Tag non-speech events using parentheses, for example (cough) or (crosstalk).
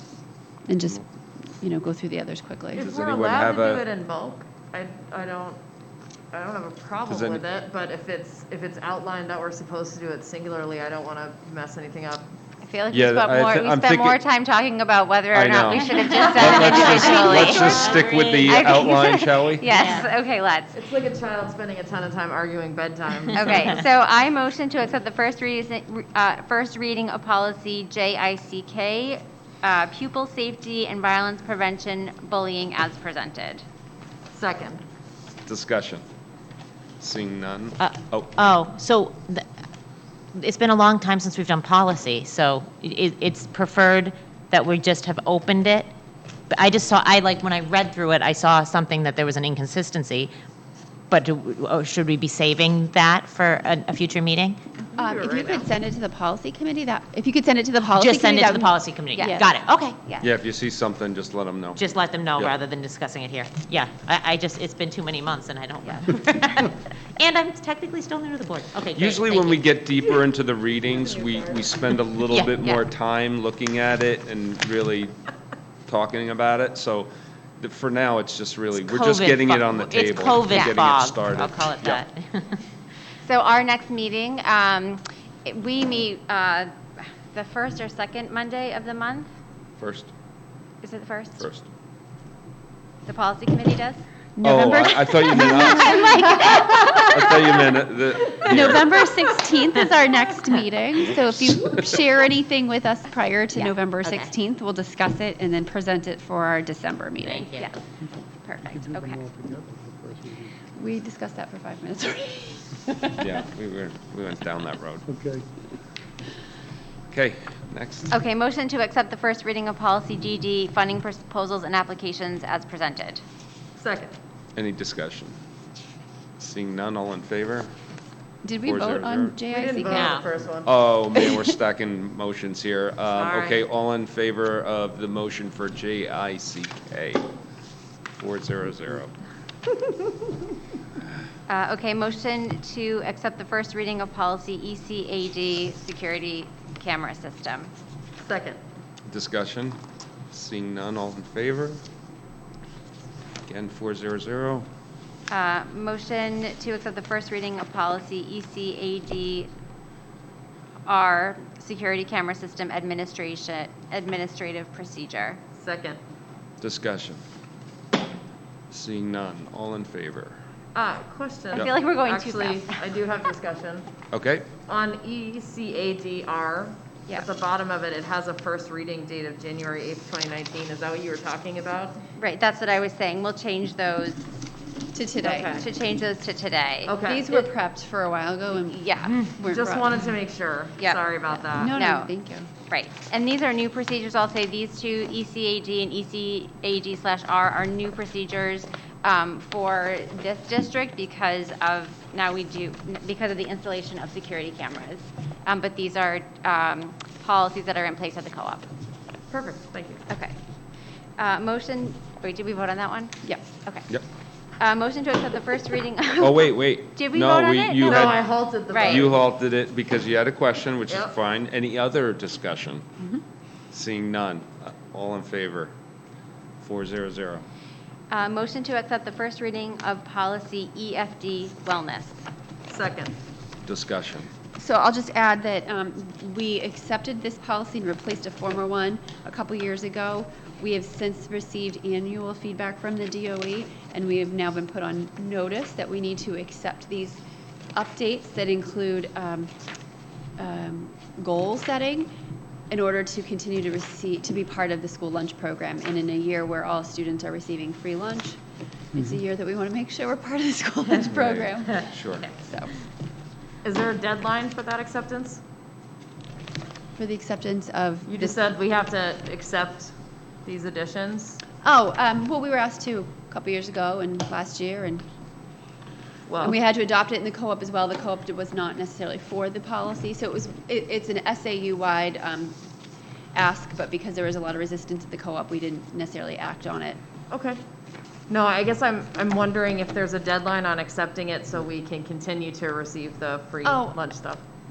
And just, you know, go through the others quickly. If Does we're anyone allowed have to a- do it in bulk, I, I don't, I don't have a Does problem any- with it, but if it's, if it's outlined that we're supposed to do it singularly, I don't want to mess anything up. I feel like we Yeah, spent I more, thi- we I'm spent more thinking- time talking about whether I or not we know. (laughs) should have just done it Let's just, let's individually. just stick with (laughs) the Okay. outline, shall we? (laughs) Yes, (laughs) okay, let's. It's like a child spending a ton of time arguing bedtime. (laughs) Okay, so I motion to accept the first reason, uh, first reading of policy JICK, uh, pupil safety and violence prevention bullying as presented. Second. Discussion. Seeing none. Uh, Oh, Oh, so th- it's been a long time since we've done policy, so it- it's preferred that we just have opened it. But I just saw, I like, when I read through it, I saw something that there was an inconsistency, but do- oh, should we be saving that for a a future meeting? Um, do it If you right could now. send it to the policy committee, that, if you could send it to the policy committee. Just send it that to the would- policy committee? Yeah. Got it, okay. Yeah. yeah, if you see something, just let them know. Just let them know Yeah. rather than discussing it here. Yeah, I I just, it's been too many months and I don't remember. (laughs) And I'm technically still new to the board. Okay, great. Usually Thank when we you. get deeper into the readings, we, we (laughs) spend a little Yeah, bit yeah. more time looking at it and really talking about it, so the- for now, it's just really, we're just COVID getting it fo- on the table. It's and getting COVID it fog, started. I'll call it Yeah. that. (laughs) So our next meeting, um, it- we meet uh, the first or second Monday of the month? First, Is it the first? first. The policy committee does? Oh, November, I I thought you (laughs) meant, us. I thought you meant the. here. November 16th is our next meeting, so if you share anything with us prior to November okay. 16th, we'll discuss it and then present it for our December meeting. Thank you. Yeah. Perfect, okay. We discussed that for five minutes. Yeah, we were, we went down that road. Okay. Okay, next. Okay, motion to accept the first reading of policy GD, funding proposals and applications as presented. Second. Any discussion? Seeing none, all in favor? Did we Four zero vote on We didn't JICK? vote on No. the first one. Oh, man, we're stacking motions here. Um, Sorry. Okay, all in favor of the motion for JICK? 400. Uh, Okay, motion to accept the first reading of policy E ECAD, security camera system. Second. Discussion? Seeing none, all in favor? Again, 400. Uh, Motion to accept the first reading of policy E ECADR, security camera system administration, administrative procedure. Second. Discussion? Seeing none, all in favor? Ah, question. I feel like we're going too Actually, fast. I do have discussion. Okay, On E ECADR, Yeah. at the bottom of it, it has a first reading date of January 8th, 2019. Is that what you were talking about? Right, that's what I was saying. We'll change those, To today. Okay. to change those to today. Okay. These were prepped for a while ago and Yeah. weren't Just brought- wanted to make sure. Yep. Sorry about that. No, No. no, thank you. Right, and these are new procedures, I'll say these two, E ECAG and ECAG slash R are new procedures um, for this district because of, now we do, because of the installation of security cameras. Um, But these are um, policies that are in place at the co-op. Perfect, thank you. Okay. Uh, Motion, wait, did we vote on that one? Yeah. Okay. yep. Uh, Motion to accept the first reading. Oh, wait, wait. Did we No, vote on it? you No, No, had- I halted the Right. vote. You halted it because you had a question, which is Yep. fine. Any other discussion? Seeing none. Uh, All in favor? 400. Uh, Motion to accept the first reading of policy EFD wellness. Second. Discussion. So I'll just add that um, we accepted this policy and replaced a former one a couple years ago. We have since received annual feedback from the DOE, and we have now been put on notice that we need to accept these updates that include um, um, goal setting in order to continue to receive, to be part of the school lunch program. And in a year where all students are receiving free lunch, it's a Mm-hmm. year that we want to make sure we're part of the school (laughs) lunch program. Sure. So. Is there a deadline for that acceptance? For the acceptance of You this, just said we have to accept these additions? oh, um, well, we were asked to a couple years ago and last year, and, Well, and we had to adopt it in the co-op as well. The co-op did- was not necessarily for the policy, so it was, it, it's an SAU-wide, um, ask, but because there was a lot of resistance at the co-op, we didn't necessarily act on it. okay. No, I guess I'm, I'm wondering if there's a deadline on accepting it so we can continue to receive the free Oh. lunch stuff.